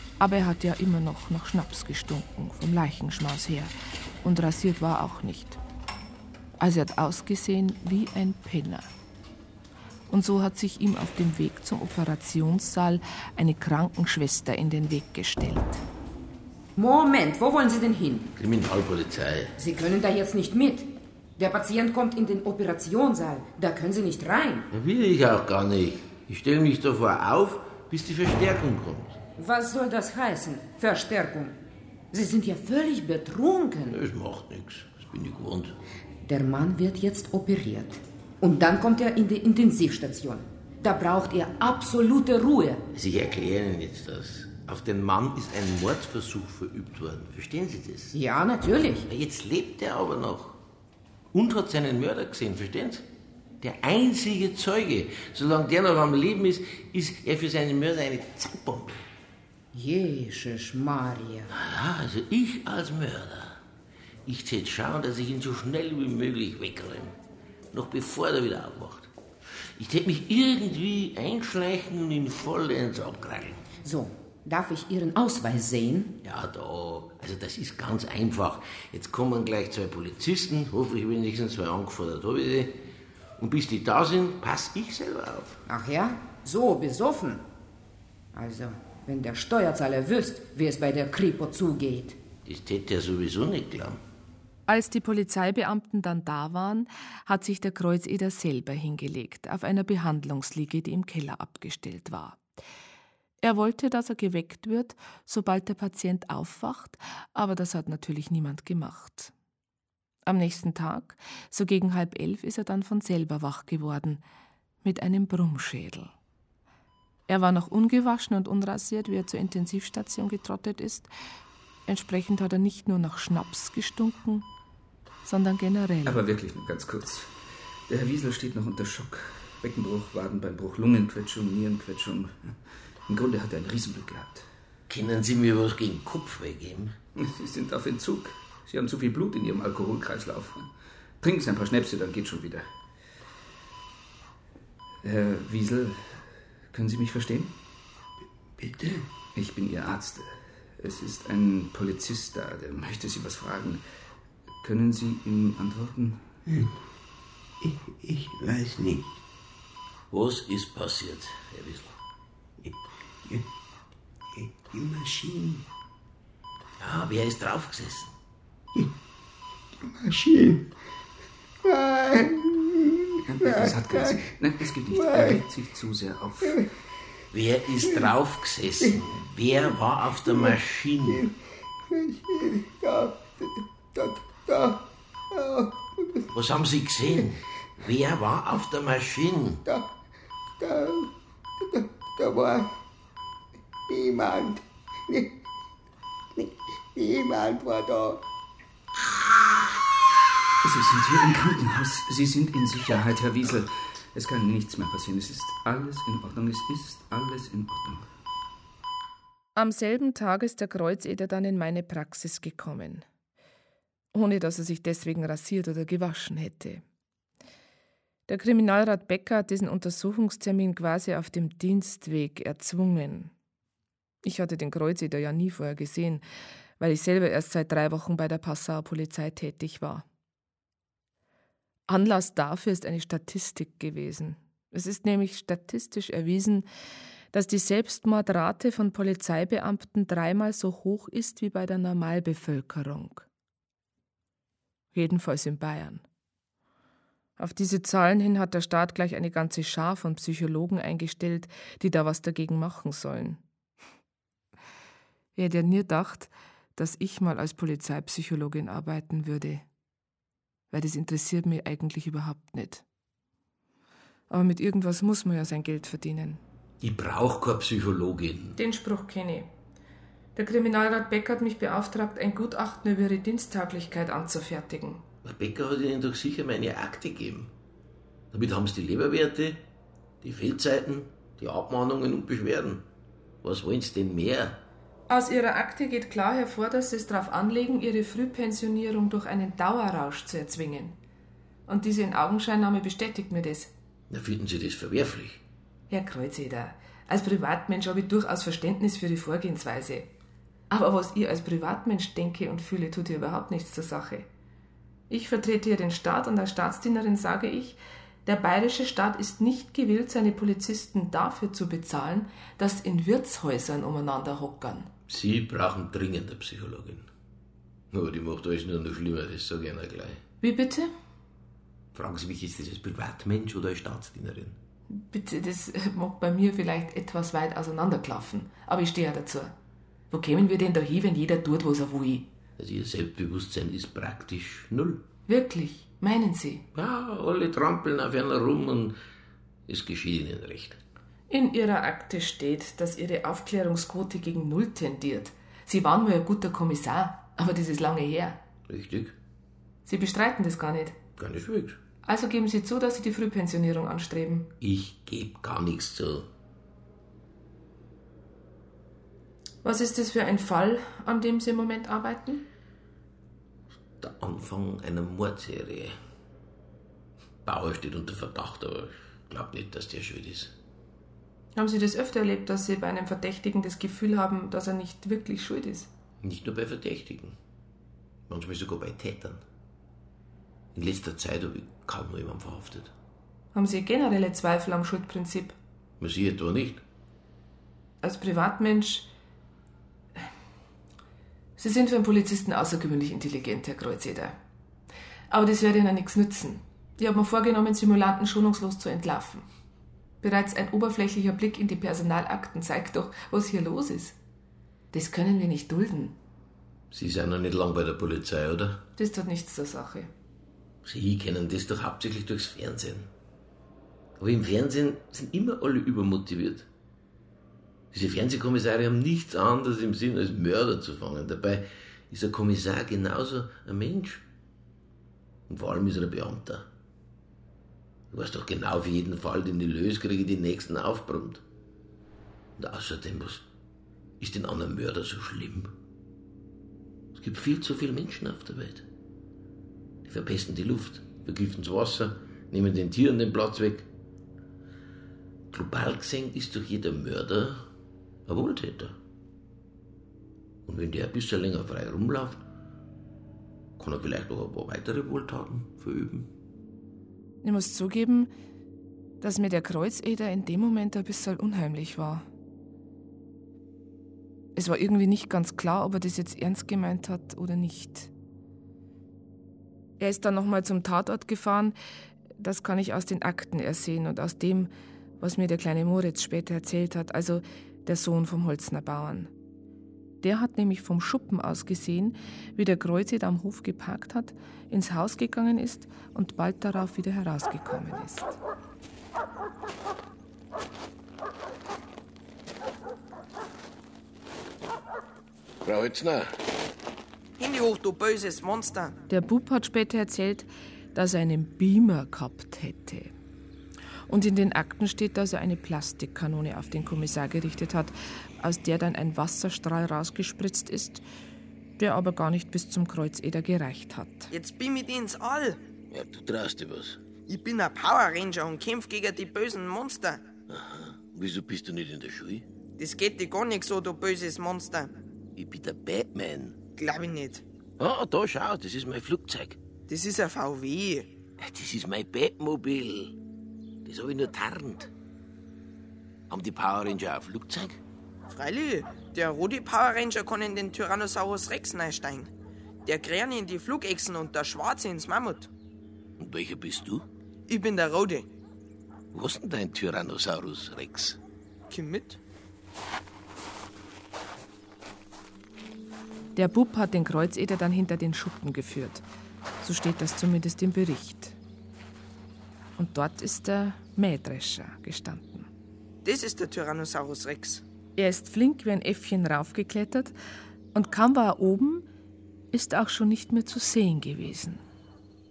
aber er hat ja immer noch nach Schnaps gestunken, vom Leichenschmaus her. Und rasiert war auch nicht. Also er hat ausgesehen wie ein Penner. Und so hat sich ihm auf dem Weg zum Operationssaal eine Krankenschwester in den Weg gestellt. Moment, wo wollen Sie denn hin? Kriminalpolizei. Sie können da jetzt nicht mit. Der Patient kommt in den Operationssaal. Da können Sie nicht rein. Will ich auch gar nicht. Ich stelle mich davor auf, bis die Verstärkung kommt. Was soll das heißen? Verstärkung. Sie sind ja völlig betrunken. Das macht nichts. Das bin ich gewohnt. Der Mann wird jetzt operiert. Und dann kommt er in die Intensivstation. Da braucht er absolute Ruhe. Sie erklären jetzt das. Auf den Mann ist ein Mordversuch verübt worden. Verstehen Sie das? Ja, natürlich. Jetzt lebt er aber noch. Und hat seinen Mörder gesehen, verstehen Sie? Der einzige Zeuge. Solange der noch am Leben ist, ist er für seinen Mörder eine Zackbombe. Jesus Maria. Ja, also ich als Mörder. Ich täte schauen, dass ich ihn so schnell wie möglich wegräume. Noch bevor er wieder aufwacht. Ich täte mich irgendwie einschleichen und ihn vollends abkrallen. So, darf ich Ihren Ausweis sehen? Ja, da. Also das ist ganz einfach. Jetzt kommen gleich zwei Polizisten, hoffentlich wenigstens zwei angefordert habe ich die. Und bis die da sind, pass ich selber auf. Ach ja? So besoffen? Also, wenn der Steuerzahler wüsste, wie es bei der Kripo zugeht. Das täte er sowieso nicht glauben. Als die Polizeibeamten dann da waren, hat sich der Kreuzeder selber hingelegt, auf einer Behandlungsliege, die im Keller abgestellt war. Er wollte, dass er geweckt wird, sobald der Patient aufwacht, aber das hat natürlich niemand gemacht. Am nächsten Tag, so gegen halb elf, ist er dann von selber wach geworden, mit einem Brummschädel. Er war noch ungewaschen und unrasiert, wie er zur Intensivstation getrottet ist. Entsprechend hat er nicht nur nach Schnaps gestunken, sondern generell. Aber wirklich nur ganz kurz. Der Herr Wiesel steht noch unter Schock. Beckenbruch, Wadenbeinbruch, Lungenquetschung, Nierenquetschung. Im Grunde hat er ein Riesenglück gehabt. Können Sie mir was gegen Kopfweh geben? Sie sind auf Entzug. Sie haben zu viel Blut in Ihrem Alkoholkreislauf. Trinken Sie ein paar Schnäpse, dann geht schon wieder. Herr Wiesel, können Sie mich verstehen? Bitte? Ich bin Ihr Arzt. Es ist ein Polizist da, der möchte Sie was fragen. Können Sie ihm antworten? Ich, ich weiß nicht. Was ist passiert, Herr Wiesel? Die, die Maschine. Ja, wer ist draufgesessen? Die Maschine. Nein. Das hat keinen Sinn. Nein, das geht nicht. Er regt sich zu sehr auf. Wer ist draufgesessen? Wer war auf der Maschine? Da, da, da, da. Was haben Sie gesehen? Wer war auf der Maschine? Da, da, da, da war niemand. Nie- nie- Niemand war da. Sie sind hier im Krankenhaus. Sie sind in Sicherheit, Herr Wiesel. Es kann nichts mehr passieren. Es ist alles in Ordnung. Es ist alles in Ordnung. Am selben Tag ist der Kreuzeder dann in meine Praxis gekommen. Ohne dass er sich deswegen rasiert oder gewaschen hätte. Der Kriminalrat Becker hat diesen Untersuchungstermin quasi auf dem Dienstweg erzwungen. Ich hatte den Kreuzeder ja nie vorher gesehen, weil ich selber erst seit drei Wochen bei der Passauer Polizei tätig war. Anlass dafür ist eine Statistik gewesen. Es ist nämlich statistisch erwiesen, dass die Selbstmordrate von Polizeibeamten dreimal so hoch ist wie bei der Normalbevölkerung. Jedenfalls in Bayern. Auf diese Zahlen hin hat der Staat gleich eine ganze Schar von Psychologen eingestellt, die da was dagegen machen sollen. Wer hätte ja nie gedacht, dass ich mal als Polizeipsychologin arbeiten würde. Weil das interessiert mich eigentlich überhaupt nicht. Aber mit irgendwas muss man ja sein Geld verdienen. Ich brauche keine Psychologin. Den Spruch kenne ich. Der Kriminalrat Beck hat mich beauftragt, ein Gutachten über ihre Diensttauglichkeit anzufertigen. Der Becker hat Ihnen doch sicher meine Akte gegeben. Damit haben Sie die Leberwerte, die Fehlzeiten, die Abmahnungen und Beschwerden. Was wollen Sie denn mehr? Aus ihrer Akte geht klar hervor, dass sie es darauf anlegen, ihre Frühpensionierung durch einen Dauerrausch zu erzwingen. Und diese Inaugenscheinnahme bestätigt mir das. Na, finden Sie das verwerflich? Herr Kreuzeder, als Privatmensch habe ich durchaus Verständnis für die Vorgehensweise. Aber was ich als Privatmensch denke und fühle, tut hier überhaupt nichts zur Sache. Ich vertrete hier den Staat und als Staatsdienerin sage ich, der bayerische Staat ist nicht gewillt, seine Polizisten dafür zu bezahlen, dass in Wirtshäusern umeinander hockern. Sie brauchen dringend eine Psychologin. Aber die macht alles nur noch schlimmer, das sage ich Ihnen gleich. Wie bitte? Fragen Sie mich, ist das als Privatmensch oder als Staatsdienerin? Bitte, das mag bei mir vielleicht etwas weit auseinanderklaffen, aber ich stehe ja dazu. Wo kämen wir denn da hin, wenn jeder tut, was er will? Also Ihr Selbstbewusstsein ist praktisch null. Wirklich? Meinen Sie? Ja, alle trampeln auf einer rum und es geschieht Ihnen recht. In Ihrer Akte steht, dass Ihre Aufklärungsquote gegen Null tendiert. Sie waren mal ein guter Kommissar, aber das ist lange her. Richtig? Sie bestreiten das gar nicht. Keineswegs. Also geben Sie zu, dass Sie die Frühpensionierung anstreben. Ich gebe gar nichts zu. Was ist das für ein Fall, an dem Sie im Moment arbeiten? Der Anfang einer Mordserie. Bauer steht unter Verdacht, aber ich glaube nicht, dass der schuld ist. Haben Sie das öfter erlebt, dass Sie bei einem Verdächtigen das Gefühl haben, dass er nicht wirklich schuld ist? Nicht nur bei Verdächtigen. Manchmal sogar bei Tätern. In letzter Zeit habe ich kaum noch jemanden verhaftet. Haben Sie generelle Zweifel am Schuldprinzip? Man Sie etwa nicht. Als Privatmensch. Sie sind für einen Polizisten außergewöhnlich intelligent, Herr Kreuzeder. Aber das werde Ihnen nichts nützen. Ich habe mir vorgenommen, Simulanten schonungslos zu entlarven. Bereits ein oberflächlicher Blick in die Personalakten zeigt doch, was hier los ist. Das können wir nicht dulden. Sie sind noch nicht lang bei der Polizei, oder? Das tut nichts zur Sache. Sie kennen das doch hauptsächlich durchs Fernsehen. Aber im Fernsehen sind immer alle übermotiviert. Diese Fernsehkommissare haben nichts anderes im Sinn, als Mörder zu fangen. Dabei ist ein Kommissar genauso ein Mensch. Und vor allem ist er ein Beamter. Du weißt doch genau für jeden Fall, den ich löse, kriege ich den nächsten aufbrummt. Und außerdem, was ist denn an einem Mörder so schlimm? Es gibt viel zu viele Menschen auf der Welt. Die verpesten die Luft, vergiften das Wasser, nehmen den Tieren den Platz weg. Global gesehen ist doch jeder Mörder ein Wohltäter. Und wenn der ein bisschen länger frei rumläuft, kann er vielleicht noch ein paar weitere Wohltaten verüben. Ich muss zugeben, dass mir der Kreuzeder in dem Moment ein bisschen unheimlich war. Es war irgendwie nicht ganz klar, ob er das jetzt ernst gemeint hat oder nicht. Er ist dann nochmal zum Tatort gefahren. Das kann ich aus den Akten ersehen und aus dem, was mir der kleine Moritz später erzählt hat, also der Sohn vom Holzner Bauern. Der hat nämlich vom Schuppen aus gesehen, wie der Kreuzeder am Hof geparkt hat, ins Haus gegangen ist und bald darauf wieder herausgekommen ist. Frau Holzner, Handy hoch, du böses Monster. Der Bub hat später erzählt, dass er einen Beamer gehabt hätte. Und in den Akten steht, dass er eine Plastikkanone auf den Kommissar gerichtet hat, aus der dann ein Wasserstrahl rausgespritzt ist, der aber gar nicht bis zum Kreuzeder gereicht hat. Jetzt bin ich ins All. ja, du traust dir was. Ich bin ein Power Ranger und kämpf gegen die bösen Monster. Wieso bist du nicht in der Schule? Das geht dir gar nicht so, du böses Monster. Ich bin der Batman. Glaub ich nicht. Ah, da schau, das ist mein Flugzeug. Das ist ein VW. Das ist mein Batmobil. Das habe ich nur tarnt. Haben die Power Ranger auch Flugzeug? Freilich, der rote Power Ranger kann in den Tyrannosaurus Rex einsteigen. Der Grüne in die Flugechsen und der Schwarze ins Mammut. Und welcher bist du? Ich bin der Rote. Wo ist denn dein Tyrannosaurus Rex? Komm mit. Der Bub hat den Kreuzeder dann hinter den Schuppen geführt. So steht das zumindest im Bericht. Und dort ist der Mähdrescher gestanden. Das ist der Tyrannosaurus Rex. Er ist flink wie ein Äffchen raufgeklettert und kaum war er oben, ist er auch schon nicht mehr zu sehen gewesen.